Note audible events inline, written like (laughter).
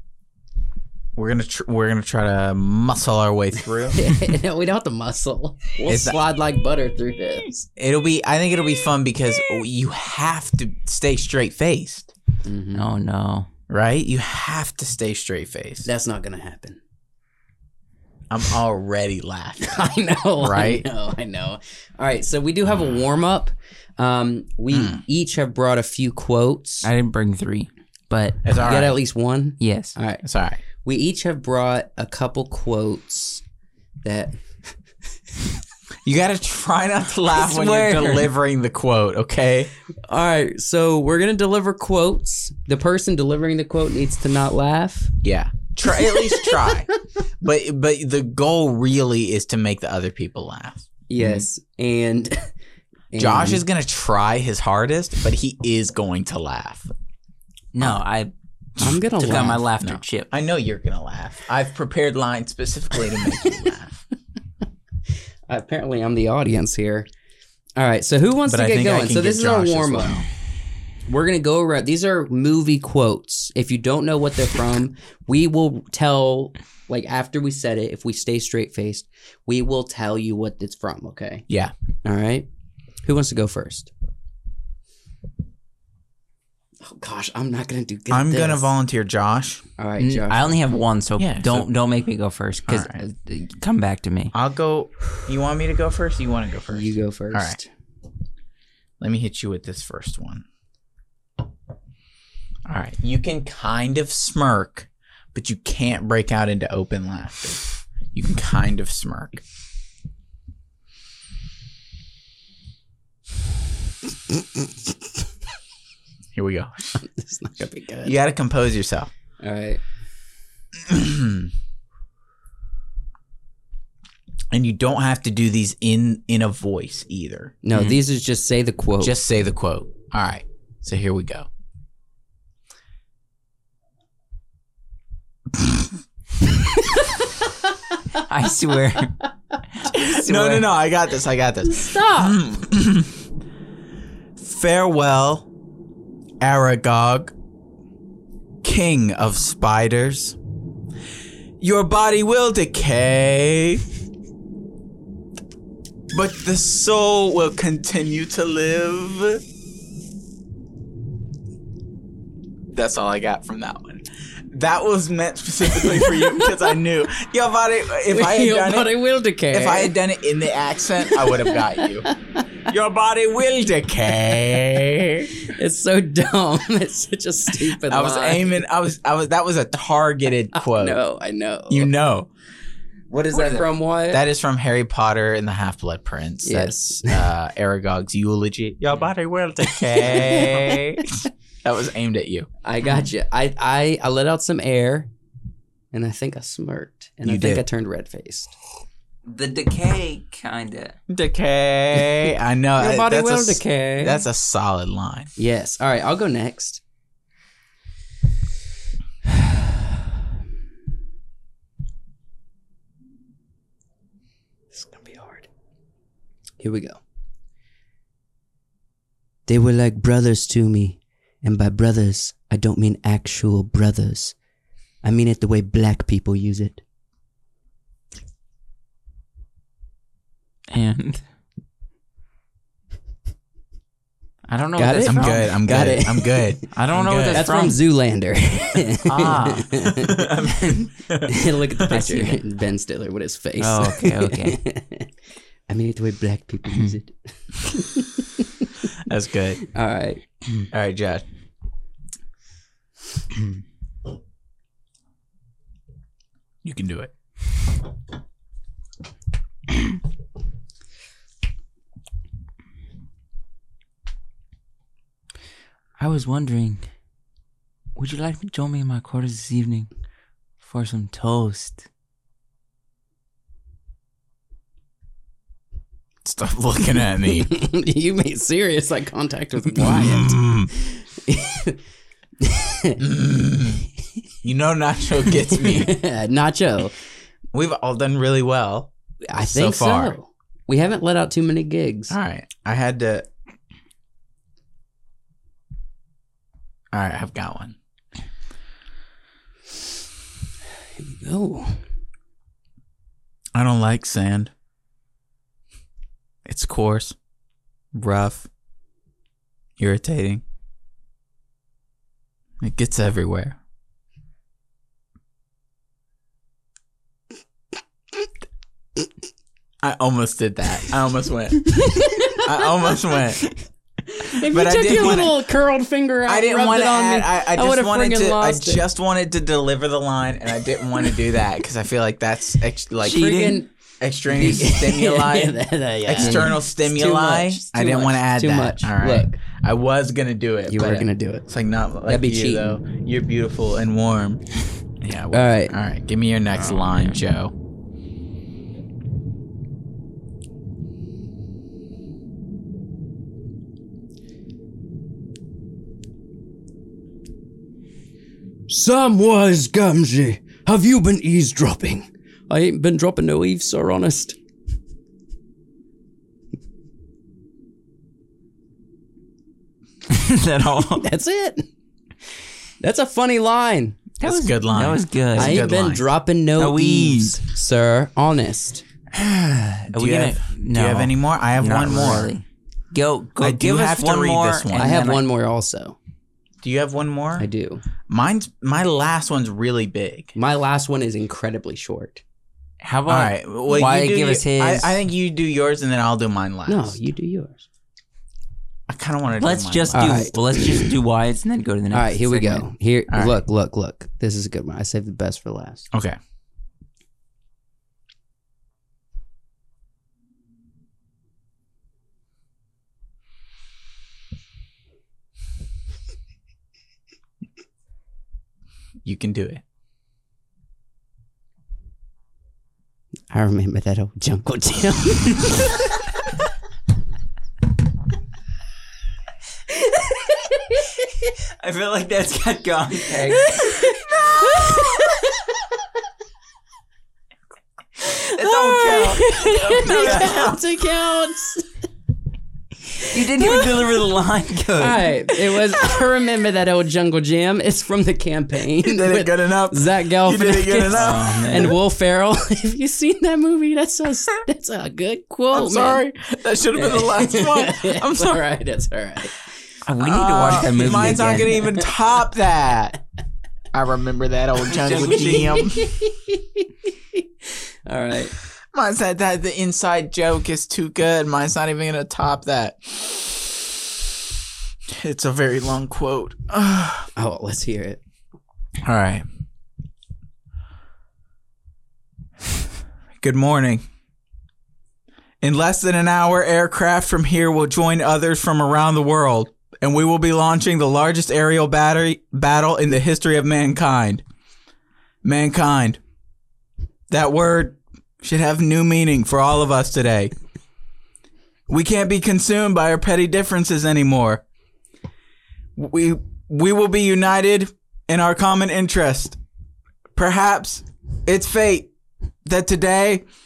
We're gonna tr- we're gonna try to muscle our way (laughs) through. no, we don't have to muscle. We'll It's- slide like butter through this. it'll be. I think it'll be fun because you have to stay straight faced, Mm-hmm. Oh no. right? You have to stay straight faced. That's not gonna happen. I'm already (laughs) laughing. I know, Right? Mm. I know, I know. All right, so we do have a warm up. Um, we each have brought a few quotes. I didn't bring three. But It's all You got at right. least one? yes, All right. It's all right. We each have brought a couple quotes that You got to try not to laugh when swear. you're delivering the quote, okay? All right, so we're gonna deliver quotes. The person delivering the quote needs to not laugh. Yeah. Try at least try. But but the goal really is to make the other people laugh. Yes, (laughs) and, and- Mm-hmm. Josh is going to try his hardest, but he is going to laugh. no, I Ah. I'm gonna took out my laugh. laughter No. chip. I know you're going to laugh. I've prepared lines specifically to make you laugh. Apparently, I'm the audience here. All right, so who wants But to I get think I going? can So this get is our Josh as warm up. well. We're gonna go around. These are movie quotes. If you don't know what they're from, we will tell. Like after we said it, if we stay straight faced, we will tell you what it's from. Okay. Yeah. All right. Who wants to go first? Oh gosh, I'm not gonna do good. at I'm Mm, going to this. volunteer Josh. All right, N- Josh. I only have one, so Yeah, don't so- don't make me go first because All come back to me. I'll go. You want me to go first? Or you want to go first? You go first. right. Let me hit you with this first one. All right. You can kind of smirk, but you can't break out into open laughter. You can kind of smirk. Here we go. (laughs) This is not gonna be good. You got to compose yourself. All right. and you don't have to do these in in a voice either. No, Mhm. these is just say the quote. Mm. Just say the quote. All right. So here we go. I (laughs) swear. I No, swear. no, no. I got this. I got this. stop. (clears throat) Farewell, Aragog, King of Spiders. Your body will decay, but the soul will continue to live. That's all I got from that one. That was meant specifically for you because I knew your body. If I had (laughs) Your done it, body will decay. if I had done it in the accent, I would have got (laughs) you. Your body will decay. it's so dumb. (laughs) It's such a stupid. I was line. aiming. I was. I was. That was a targeted quote. No, (laughs) I know. You know what is what that is it? from? What? that is from Harry Potter and the Half Blood Prince. yes. That's uh, Aragog's eulogy. Your body will (laughs) decay. that was aimed at you. I got you. I, I I let out some air, and I think I smirked, and I You think did. I turned red faced. The decay kinda. Decay. I know. Your I- body Uh, that's a will s- decay. That's a solid line. yes. All right, I'll go next. (sighs) this is gonna be hard. Here we go. They were like brothers to me, and by brothers, I don't mean actual brothers. I mean it the way black people use it. And I don't know Got what that's it? I'm from. good. I'm Got good. it. I'm good. I don't know I'm what good. that's, That's from Zoolander. (laughs) (laughs) Ah. Look at the I see picture. Ben Stiller with his face. Oh, okay, okay. (laughs) I mean, it's the way black people use (laughs) it. (laughs) That's good. All right. (laughs) All right, Josh. you can do it. I was wondering, would you like to join me in my quarters this evening for some (laughs) toast? Stop looking at (laughs) me. you made serious eye contact with (laughs) Wyatt. (laughs) you know Nacho gets me. Nacho. We've all done really well. I So think so, far. We haven't let out too many gigs. All right. I had to All right, I've got one. Oh, I don't like sand. It's coarse, rough, irritating. It gets everywhere. (laughs) I almost did that. I almost went. I almost went. If But I you took did your wanna- little curled finger out, I didn't want want to add. I, I just would've wanted friggin' to. I lost it. just wanted to deliver the line, and I didn't want to do that because I feel like that's ex- like (laughs) Friggin- extraneous stimuli, (laughs) Yeah, that- that- yeah. external It's too stimuli. much. It's I too didn't much. want to add Too that. much. All right, Look. I was gonna do it. You but were gonna do it. It's like not like That'd be you cheating. though. You're beautiful and warm. (laughs) Yeah. All right. All right. Give me your next line, Joe. Samwise Gamgee, have you been eavesdropping? I ain't been dropping no eaves, sir, honest. (laughs) that all. (laughs) That's it. That's a funny line. That That's a good line. That was good. I a ain't good been line. dropping no, No eaves, sir, honest. Are Do we you gonna? have- no. Do you have any more? I have Not one more. really. Go. Go. I do give us have to one read more. Uh, this one. and I have then one more also. Do you have one more? I do. Mine's my last one's really big. My last one is incredibly short. How about? All right. Well, why you do give your- us his? I, I think you do yours, and then I'll do mine last. No, you do yours. I kind of want to. Let's do mine just do. last. All right. Well, let's just do Wyatt's and then go to the next. All right, here we go. Here, All right. look, look, look. This is a good one. I saved the best for last. Okay. You can do it. I remember that old Jungle Jim. (laughs) I feel like that's got gone. it counts. It counts. You didn't even deliver the line good. All right. It was. I remember that old Jungle Jam. It's from the campaign. with (laughs) enough. Zach good Galifianakis enough. and Will Ferrell. (laughs) If you seen that movie, that's a that's a good quote. Oh, man. That should have been the last (laughs) one. I'm It's sorry. All right. It's all right. We need to watch that movie Mine's again. not Uh, gonna even top that. I remember that old jungle gym. All right. (laughs) Mine's that that the inside joke is too good. Mine's not even gonna top that. It's a very long quote. (laughs) All Oh, let's hear it. right. Good morning. In less than an hour, aircraft from here will join others from around the world, and we will be launching the largest aerial battery battle in the history of mankind. Mankind. That word should have new meaning for all of us today. We can't be consumed by our petty differences anymore. We we will be united in our common interest. Perhaps it's fate that today